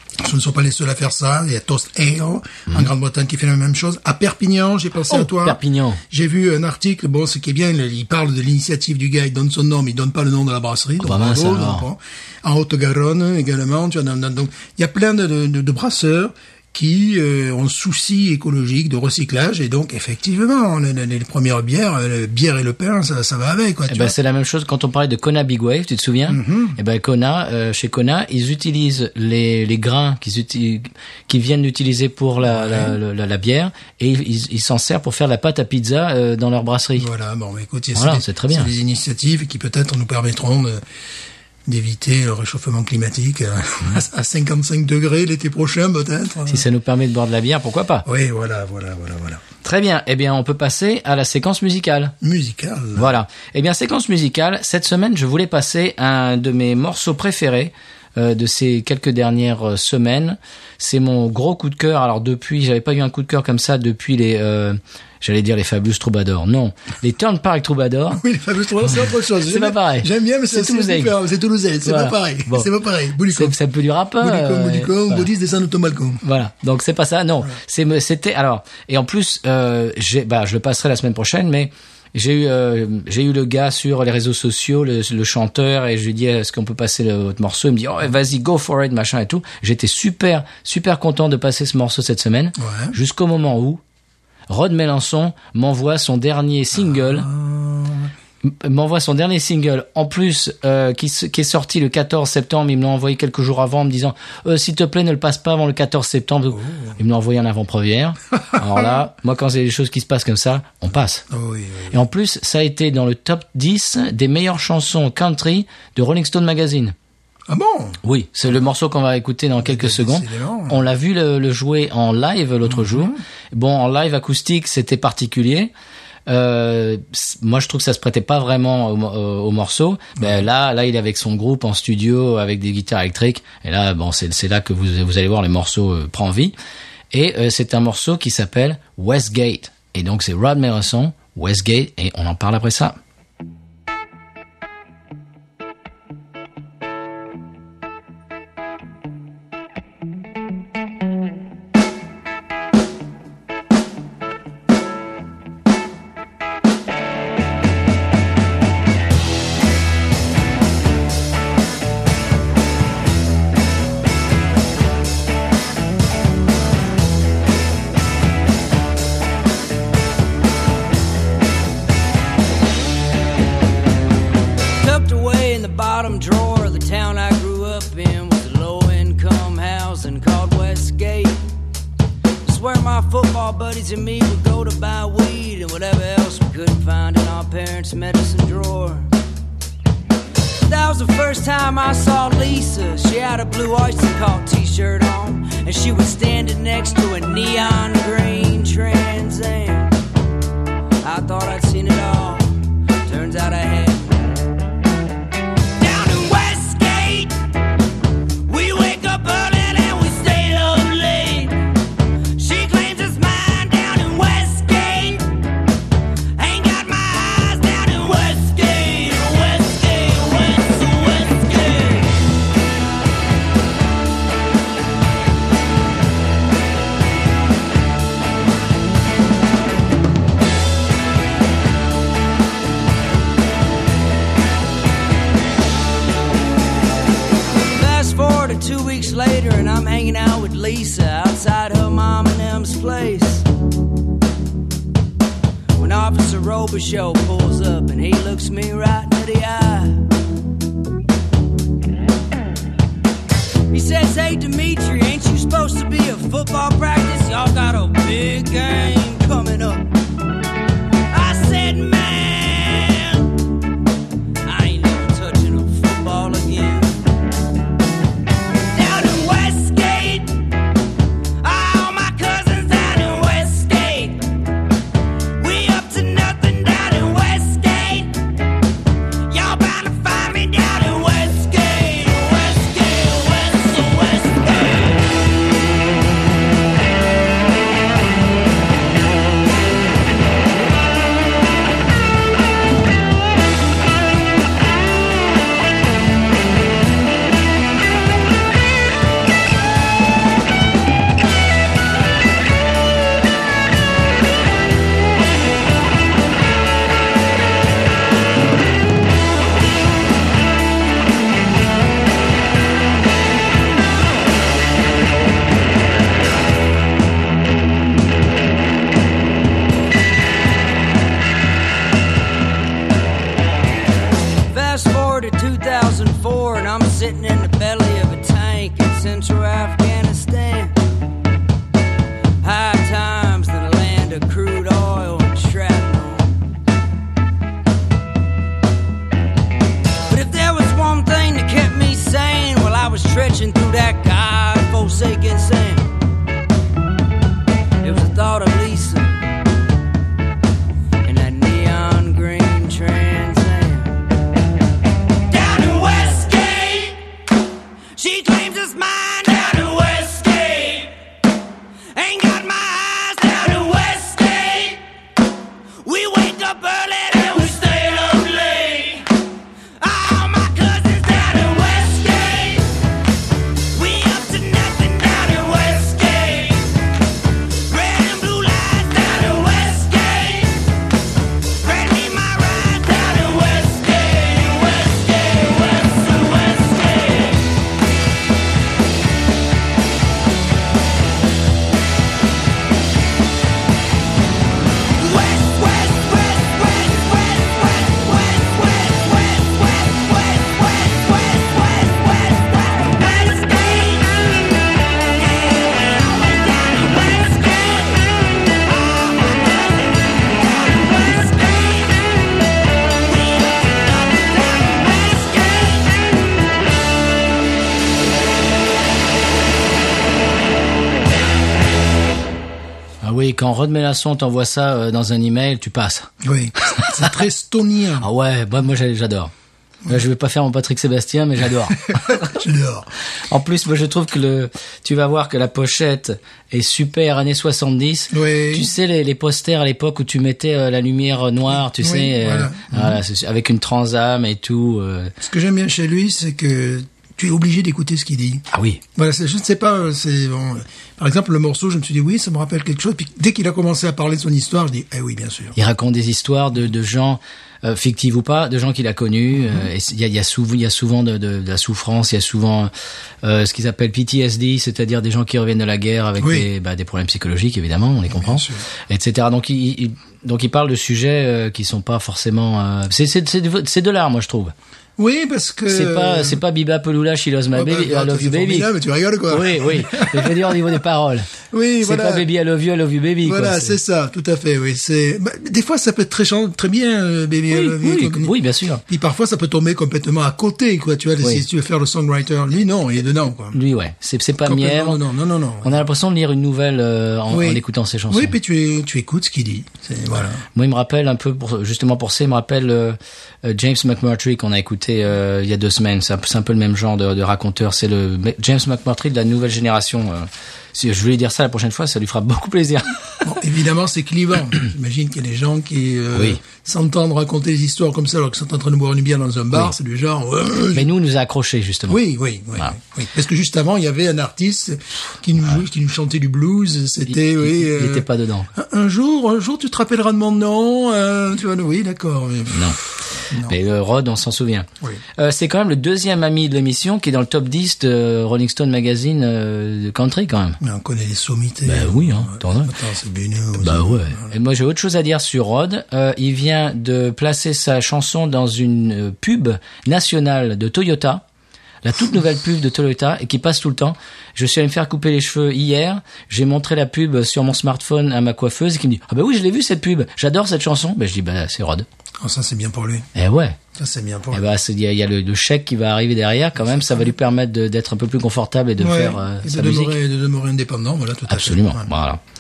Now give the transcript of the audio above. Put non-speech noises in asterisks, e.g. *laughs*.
je ne suis pas les seuls à faire ça. Il y a Toast Ale en Grande-Bretagne qui fait la même chose. À Perpignan, j'ai pensé Mm-hmm. Oh, à toi. Perpignan. J'ai vu un article, bon, ce qui est bien, il il parle de l'initiative du gars, il donne son nom, mais il donne pas le nom de la brasserie. donc bah mince, bravo, alors. donc, bon. En Haute-Garonne également, tu vois, dans- dans- donc il y a plein de, de, de brasseurs qui euh, ont souci écologique de recyclage et donc effectivement les, les- les premières bières, euh, la bière et le pain, ça, ça va avec quoi. Eh tu ben, vois. Mhm. c'est la même chose quand on parlait de Kona Big Wave, tu te souviens Eh ben Kona, euh, chez Kona, ils utilisent les, les grains qu'ils utilisent, qu'ils viennent d'utiliser pour la, la, la, la- la bière et ils ils s'en servent pour faire la pâte à pizza euh, dans leur brasserie. Voilà, bon, bah, écoute, Voilà, des- c'est très bien. des initiatives qui peut-être nous permettront de- d'éviter le réchauffement climatique euh, *laughs* à à 55 degrés l'été prochain peut-être. Si ça nous permet de boire de la bière, pourquoi pas Oui, voilà, voilà, voilà, voilà. Très bien. Eh bien, on peut passer à la séquence musicale. Musical. Voilà. Eh bien, séquence musicale. Cette semaine, je voulais passer un de mes morceaux préférés euh, de ces quelques dernières euh, semaines. C'est mon gros coup de cœur. Alors depuis, j'avais pas eu un coup de cœur comme ça depuis les, euh, j'allais dire les Fabulous Troubadours. Non, les Turnpike Troubadours. *laughs* Oui, les fameux trois, c'est autre chose. C'est J'aime- pas pareil. J'aime bien, mais C'est c'est toulousain. toulousain. C'est toulousain, *laughs* c'est Voilà. pas pareil. Bon. C'est pas pareil. Boulicom. C'est, ça peut du rap. hein, Boulicom, euh, Boulicom, voilà. Bouddhiste, descend de ton balcon. Voilà. Donc c'est pas ça. Non, c'est me- c'était alors et en plus euh, j'ai bah je le passerai la semaine prochaine mais j'ai eu euh, j'ai eu le gars sur les réseaux sociaux le, le chanteur et je lui ai dit est-ce qu'on peut passer le, votre morceau il me dit oh vas-y go for it machin et tout j'étais super super content de passer ce morceau cette semaine Ouais. jusqu'au moment où Rod Melanson m'envoie son dernier single Ah. m- m'envoie son dernier single en plus euh, qui, se- qui est sorti le 14 septembre il me l'a envoyé quelques jours avant en me disant Euh, s'il te plaît ne le passe pas avant le 14 septembre il me l'a envoyé en avant-première alors là moi quand c'est des choses qui se passent comme ça on passe Oh, oui, oui. et en plus ça a été dans le top 10 des meilleures chansons country de Rolling Stone Magazine Ah bon? oui, c'est le morceau qu'on va écouter dans quelques secondes. Décidément. On l'a vu le, le jouer en live l'autre jour. Bon, en live acoustique, c'était particulier. Euh, c- moi, je trouve que ça se prêtait pas vraiment au, mo- euh, au morceau. Ben, là, là, il est avec son groupe en studio avec des guitares électriques. Et là, bon, c'est c'est là que vous, vous allez voir le morceau euh, prend vie. Et euh, c'est un morceau qui s'appelle Westgate. Et donc, c'est Rod Merenson, Westgate, et on en parle après ça. Tucked away in the bottom drawer of the town I grew up in was a low income housing called Westgate. It's where my football buddies and me would go to buy weed and whatever else we couldn't find in our parents' medicine drawer. That was the first time I saw Lisa. She had a blue oyster cult t-shirt on, and she was standing next to a neon green Trans Am. I thought I'd seen it all. Turns out I hadn't. Down in Westgate, we wake up early and we stay up late. She claims it's mine down in Westgate. Ain't got my eyes down in Westgate, Westgate, West, Westgate. Fast forward to two weeks later, and I'm hanging out with Lisa outside her mom and them's place. When Officer Robichaux pulls up and he looks me right in the eye. He says, Hey Dimitri, ain't you supposed to be at football practice? Y'all got a big game coming up. I said, Man, I ain't never touching a football again down in Westgate. All my cousins down in Westgate. We up to nothing down in Westgate. Y'all bound to find me down in Westgate, Westgate, West, Westgate. Fast forward to 2004, and I'm sitting in the belly of a tank in central Afghanistan. High times in the land of crude oil and shrapnel. But if there was one thing that kept me sane while I was stretching through that godforsaken sand, it was the thought of Lisa. and that neon green Trans Am down in Westgate. She claims it's mine down in Westgate. Ain't got my eyes down in Westgate. We wake up early and we stay up late. All my cousins down in Westgate. We up to nothing down in Westgate. Red and blue lights down in Westgate. Red me my ride down in Westgate, Westgate, West, Westgate. West, west, west, west, west, west, west, west, west, west, west, west, west, west, west, west, Westgate. Yeah, always down in Westgate. All my cousins down in Westgate. We up to nothing down in Westgate. Ah oui, quand Rod Melasson t'envoie ça euh, dans un email, tu passes. Oui, c'est *laughs* très stonien. Ah ouais, bah, moi j'a- j'adore. Là, Je vais pas faire mon Patrick Sébastien, mais *laughs* j'adore. J'adore. en plus, moi je trouve que le, tu vas voir que la pochette est super années 70. Oui. Tu sais les, les posters à l'époque où tu mettais euh, la lumière noire, tu Oui, sais, euh, voilà. voilà, c'est- avec une transam et tout. euh. Ce que j'aime bien chez lui, c'est que tu es obligé d'écouter ce qu'il dit. Ah oui. Voilà, c'est- je ne sais pas, euh, c'est bon, euh, par exemple le morceau, je me suis dit oui, ça me rappelle quelque chose. Puis dès qu'il a commencé à parler de son histoire, je dis eh oui, bien sûr. Il raconte des histoires de, de gens euh, fictifs ou pas, de gens qu'il a connus. Mhm. euh, et c- Il y, a, il y a souvent, il y a souvent de, de- de la souffrance, il y a souvent euh, ce qu'ils appellent PTSD, c'est-à-dire des gens qui reviennent de la guerre avec Oui. des, bah, des problèmes psychologiques, évidemment, on les comprend, sûr. etc. Donc il, il- donc il parle de sujets euh, qui sont pas forcément. euh, c'est c'est- c'est de, c'est de l'art, moi je trouve. Oui, parce que C'est pas, c'est pas Biba Pelula, She Loves My Ah bah, Baby, bah, I Love c'est You Baby. formidable, mais tu rigoles, quoi. Oui, oui. Mais je veux dire au niveau des paroles. oui, C'est voilà. pas Baby I Love You, I Love You Baby. quoi. Voilà, c'est ça, tout à fait. Oui, c'est bah, des fois ça peut être très chan- très bien, euh, Baby. I Oui, Love You, oui, comme- oui, bien sûr. Puis parfois ça peut tomber complètement à côté, quoi. Tu vois, Oui. si tu veux faire le songwriter, lui non, il est dedans, quoi. Lui, ouais. C'est c'est pas mièvre. Complètement, Non, non, non, non. On a l'impression de lire une nouvelle euh, en, Oui. en écoutant ces chansons. Oui, puis tu, tu écoutes ce qu'il dit. C'est- Voilà. Moi, il me rappelle un peu, pour, justement pour ça, il me rappelle euh, euh, James McMurtry qu'on a écouté euh, il y a deux semaines. C'est un, peu- c'est un peu le même genre de, de raconteur. C'est le Ma- James McMurtry de la nouvelle génération. euh. si je voulais dire ça la prochaine fois, ça lui fera *laughs* beaucoup plaisir. Bon, évidemment, *coughs* c'est clivant. J'imagine qu'il y a des gens qui euh, Oui. s'entendent raconter des histoires comme ça alors qu'ils sont en train de boire une bière dans un bar. Oui. Ah. C'est du genre. ouais, Mais nous, il nous a accrochés, justement. Oui, oui, oui, Voilà. oui. Parce que juste avant, il y avait un artiste qui nous, jouait- qui nous chantait du blues. Ah. Il- C'était, il- oui. il euh, n'était pas dedans. un- Un jour, un jour, tu te rappelleras de mon nom. euh, tu vois, oui, d'accord. mais- Non. Mais euh, Rod, on s'en souvient. Oui. Euh, c'est quand même le deuxième ami de l'émission qui est dans le top 10 de euh, Rolling Stone Magazine euh, de country, quand même. Mais on connaît les sommités. Bah oui, Bah, hein, t'en as. Attends, c'est Benny aussi. Et moi, j'ai autre chose à dire sur Rod. Euh, il vient de placer sa chanson dans une euh, pub nationale de Toyota. La toute nouvelle pub de Toyota et qui passe tout le temps. Je suis allé me faire couper les cheveux hier. J'ai montré la pub sur mon smartphone à ma coiffeuse qui me dit ah ben oui je l'ai vu cette pub. J'adore cette chanson. Ben je dis bah c'est Rod. Oh, ça, c'est bien pour lui. Eh ouais. Ça, c'est bien pour Eh lui. ben, c'est- il y a, il y a le, le chèque qui va arriver derrière quand même. Ça va lui permettre de- d'être un peu plus confortable et de Ouais, faire euh, et sa de musique. demeurer, de demeurer indépendant, voilà, tout à fait. Absolument. Bah. Voilà. Voilà.